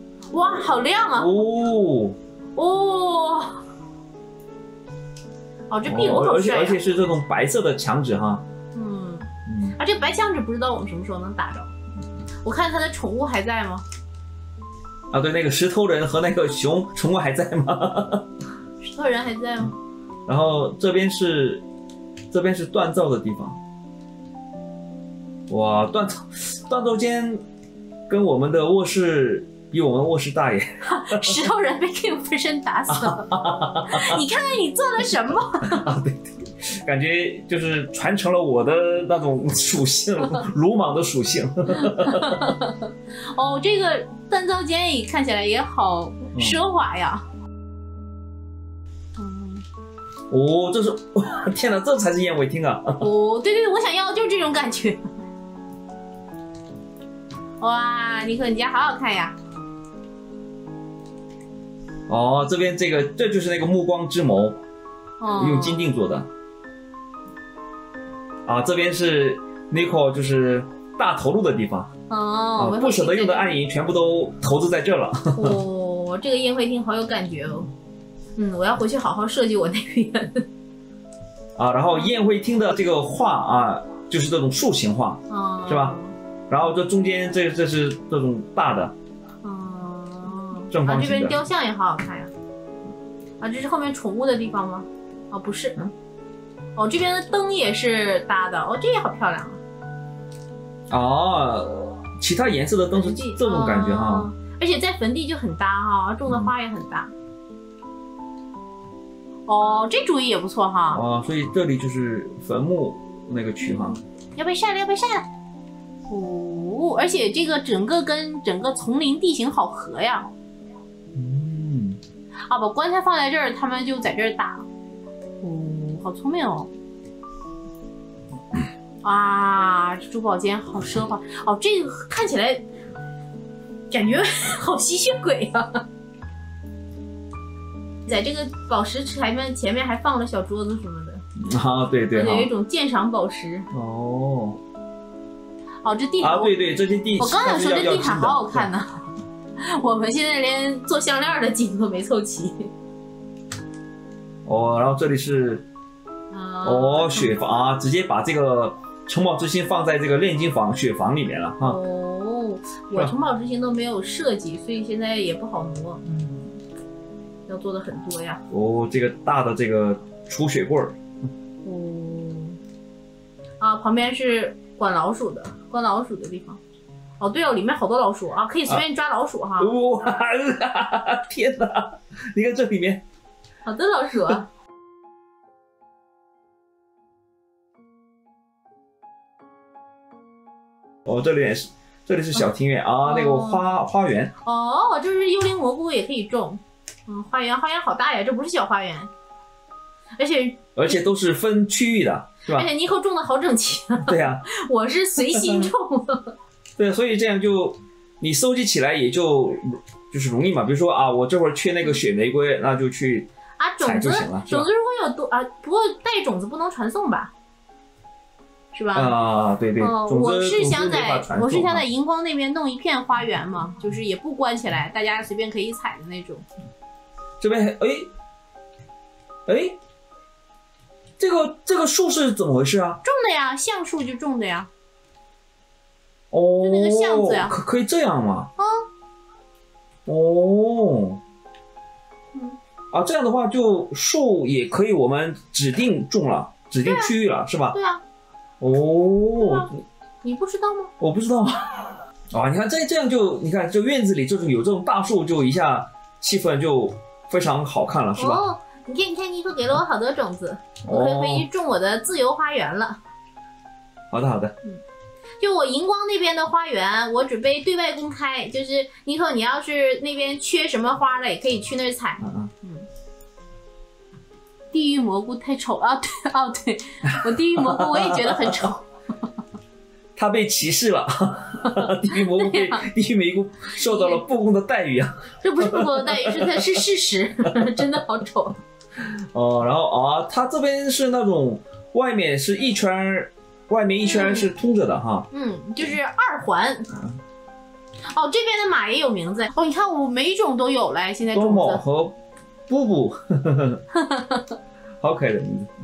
哇，好亮啊！哦，哦，哦，这壁炉哦而且好帅呀、而且是这种白色的墙纸哈。嗯，嗯，啊，这白墙纸不知道我们什么时候能打着。我看他的宠物还在吗？啊，对，那个石头人和那个熊宠物还在吗？石头人还在吗？然后这边是这边是锻造的地方。哇，锻造锻造间跟我们的卧室比我们卧室大耶。石头人被 King 分身打死了。你看看你做了什么？啊，对对，感觉就是传承了我的那种属性，鲁莽的属性。哦，这个锻造间也看起来也好奢华呀。嗯，哦，这是，天哪，这才是宴会厅啊！哦，对对对，我想要的就是这种感觉。哇，尼克，你家好好看呀！哦，这边这个这就是那个暮光之眸，哦，用金锭做的。啊，这边是 Nico 就是大投入的地方哦，啊，不舍得用的。暗影全部都投资在这了。哦，这个宴会厅好有感觉哦。嗯，我要回去好好设计我那边。啊，然后宴会厅的这个画啊，就是这种竖形画，哦，是吧？然后这中间这这是这种大的，哦，正方啊，这边雕像也好好看呀。啊，这是后面宠物的地方吗？哦，不是。嗯哦，这边的灯也是搭的。哦，这也好漂亮啊。哦，其他颜色的灯是这种感觉哈。哦而且在坟地就很搭哈，种的花也很搭。哦，这主意也不错哈。哦，所以这里就是坟墓那个区哈。要被晒了，要被晒了。哦，而且这个整个跟整个丛林地形好合呀。嗯，啊，把棺材放在这儿，他们就在这儿打。哦，好聪明哦。啊，这珠宝间好奢华哦，这个看起来感觉 好吸血鬼呀、在这个宝石前面前面还放了小桌子什么的，啊，对对哈有。一种鉴赏宝石。哦，哦，这地毯啊，对对，这些地我刚想说这地毯好好看。呢。我们现在连做项链的景都没凑齐。哦，然后这里是啊哦雪房啊，直接把这个城堡之心放在这个炼金房雪房里面了哈。哦，我城堡之心都没有设计，所以现在也不好挪。嗯，要做的很多呀。哦，这个大的这个储雪柜儿。哦，啊，旁边是管老鼠的，关老鼠的地方。哦，对哦，里面好多老鼠啊，可以随便抓老鼠哈。哇，天哪！你看这里面，好的，老鼠。哦，这里也是，这里是小庭院啊，那个花花园。哦，就是幽灵蘑菇也可以种。嗯，花园花园好大呀，这不是小花园。而且而且都是分区域的，是吧而？且尼克种的好整齐啊，对呀、我是随心种。对，所以这样就你收集起来也就就是容易嘛。比如说啊，我这会儿缺那个雪玫瑰，那就去啊，种子种子如果有多啊，不过带种子不能传送吧？是吧？啊，对对，哦，我是想在我是想在荧光那边弄一片花园嘛，就是也不关起来，大家随便可以采的那种。这边还哎哎，这个这个树是怎么回事啊？种的呀，橡树就种的呀。哦，就那个橡子呀可可以这样吗？啊，哦，嗯啊，这样的话就树也可以我们指定种了，指定区域了，是吧？对啊，哦啊，你不知道吗？我不知道 啊，你看这这样就你看这院子里就是有这种大树，就一下气氛就非常好看了，是吧？哦，你看，你看，尼克给了我好多种子，我可以回去种我的自由花园了。好的好的，嗯就我荧光那边的花园，我准备对外公开，就是尼克，你要是那边缺什么花了，也可以去那儿采。嗯嗯。地狱蘑菇太丑了啊！对哦，对 我地狱蘑菇我也觉得很丑。他被歧视了，地狱蘑菇被地狱蘑菇受到了不公的待遇啊！这不是不公的待遇，是它是事实，真的好丑。哦，然后啊，它这边是那种外面是一圈，外面一圈是通着的哈。嗯，就是二环。哦，这边的马也有名字哦，你看我每种都有嘞，现在多种子。某和布布，好可爱的名字。